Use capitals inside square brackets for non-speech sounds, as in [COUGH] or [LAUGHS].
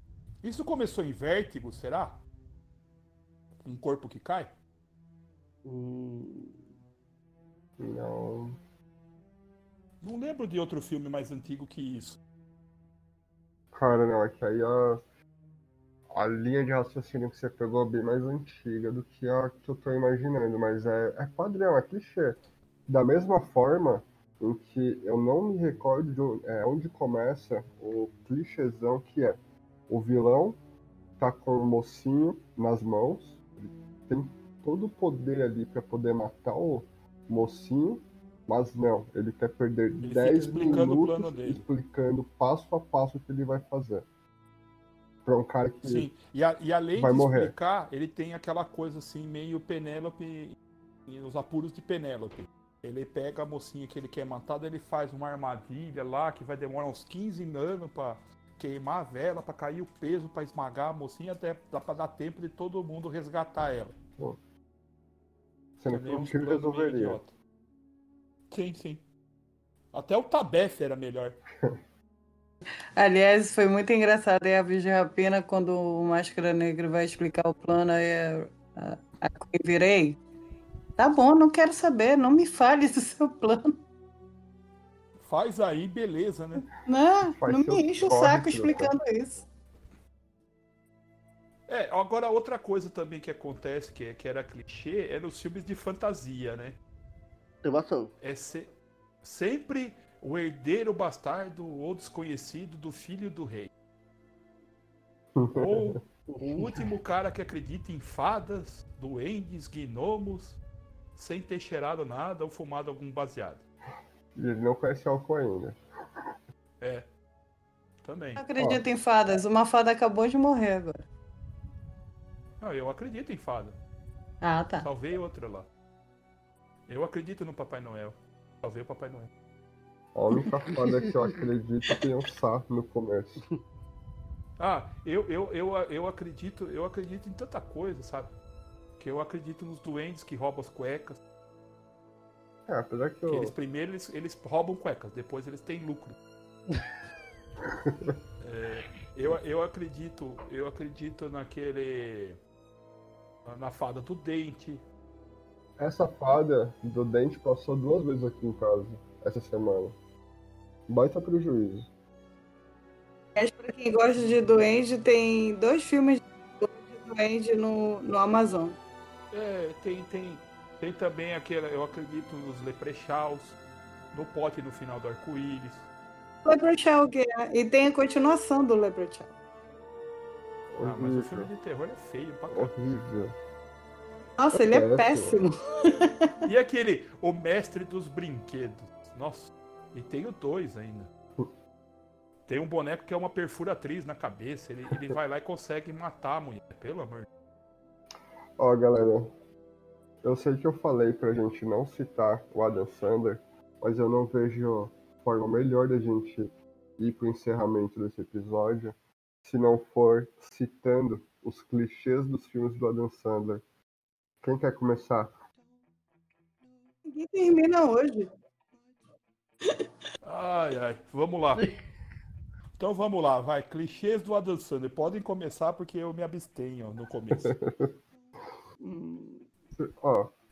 Isso começou em Vértigo, será? Um corpo que cai? Hum, Não. Não lembro de outro filme mais antigo que isso. Cara, não, é que aí a, a linha de raciocínio que você pegou é bem mais antiga do que a que eu tô imaginando, mas é, é padrão, é clichê. Da mesma forma em que eu não me recordo de onde, é, onde começa o clichêzão que é o vilão tá com o mocinho nas mãos, ele tem todo o poder ali pra poder matar o mocinho, mas não, ele quer perder Ele fica 10 explicando o minutos explicando passo a passo o que ele vai fazer. Pra um cara que Sim. E, a- e além Vai de morrer. explicar, ele tem aquela coisa assim, meio Penélope, os apuros de Penélope. Ele pega a mocinha que ele quer matar, ele faz uma armadilha lá que vai demorar uns 15 anos pra queimar a vela, pra cair o peso, pra esmagar a mocinha, até dá pra dar tempo de todo mundo resgatar ela. sendo Entendeu? que planos meio resolveria. idiota. Sim, sim. Até o Tabef era melhor. [LAUGHS] Aliás, foi muito engraçado aí a Virgem Rapina quando o Máscara Negra vai explicar o plano aí a, a, a Queen virei. Tá bom, não quero saber, não me fale [LAUGHS] do seu plano. Faz aí, beleza, né? Não, Faz não me enche o corre, saco explicando isso. É, agora outra coisa também que acontece, que, que era clichê, é nos filmes de fantasia, né? Tem bastante. É se- sempre o herdeiro bastardo ou desconhecido do filho do rei. Ou o último cara que acredita em fadas, duendes, gnomos, sem ter cheirado nada ou fumado algum baseado. E ele não conhece álcool ainda. É. Também. Não acredito em fadas. Uma fada acabou de morrer agora. Não, eu acredito em fada. Ah, tá. Salvei outra lá. Eu acredito no Papai Noel. Salvei o Papai Noel. A única fada que eu acredito tem um no começo. Ah, eu, eu, eu, eu acredito, eu acredito em tanta coisa, sabe? Que eu acredito nos duendes que roubam as cuecas. É, apesar que Que eu. eles primeiro eles, eles roubam cuecas, depois eles têm lucro. [LAUGHS] É, eu, eu acredito, eu acredito naquele na- na fada do dente. Essa fada do dente passou duas vezes aqui em casa essa semana. Baita prejuízo. Mas pra quem gosta de duende, tem dois filmes de duende no, no Amazon. É, tem tem tem também aquela, eu acredito nos leprechauns, no pote no final do arco-íris. Leprechaun, que é, e tem a continuação do Leprechaun. Ah, mas o filme de terror é feio pra caramba. Horrível. Nossa, ele é péssimo. E aquele, o mestre dos brinquedos. Nossa, e tem o dois ainda. Tem um boneco que é uma perfuratriz na cabeça. Ele, ele vai lá e consegue matar a mulher. Pelo amor de Ó, galera. Eu sei que eu falei pra gente não citar o Adam Sandler, mas eu não vejo forma melhor da gente ir pro encerramento desse episódio se não for citando os clichês dos filmes do Adam Sandler. Quem quer começar? Ninguém termina hoje. Ai, ai. Vamos lá. Então vamos lá, vai. Clichês do Adam Sandler. Podem começar porque eu me abstenho no começo. Ó,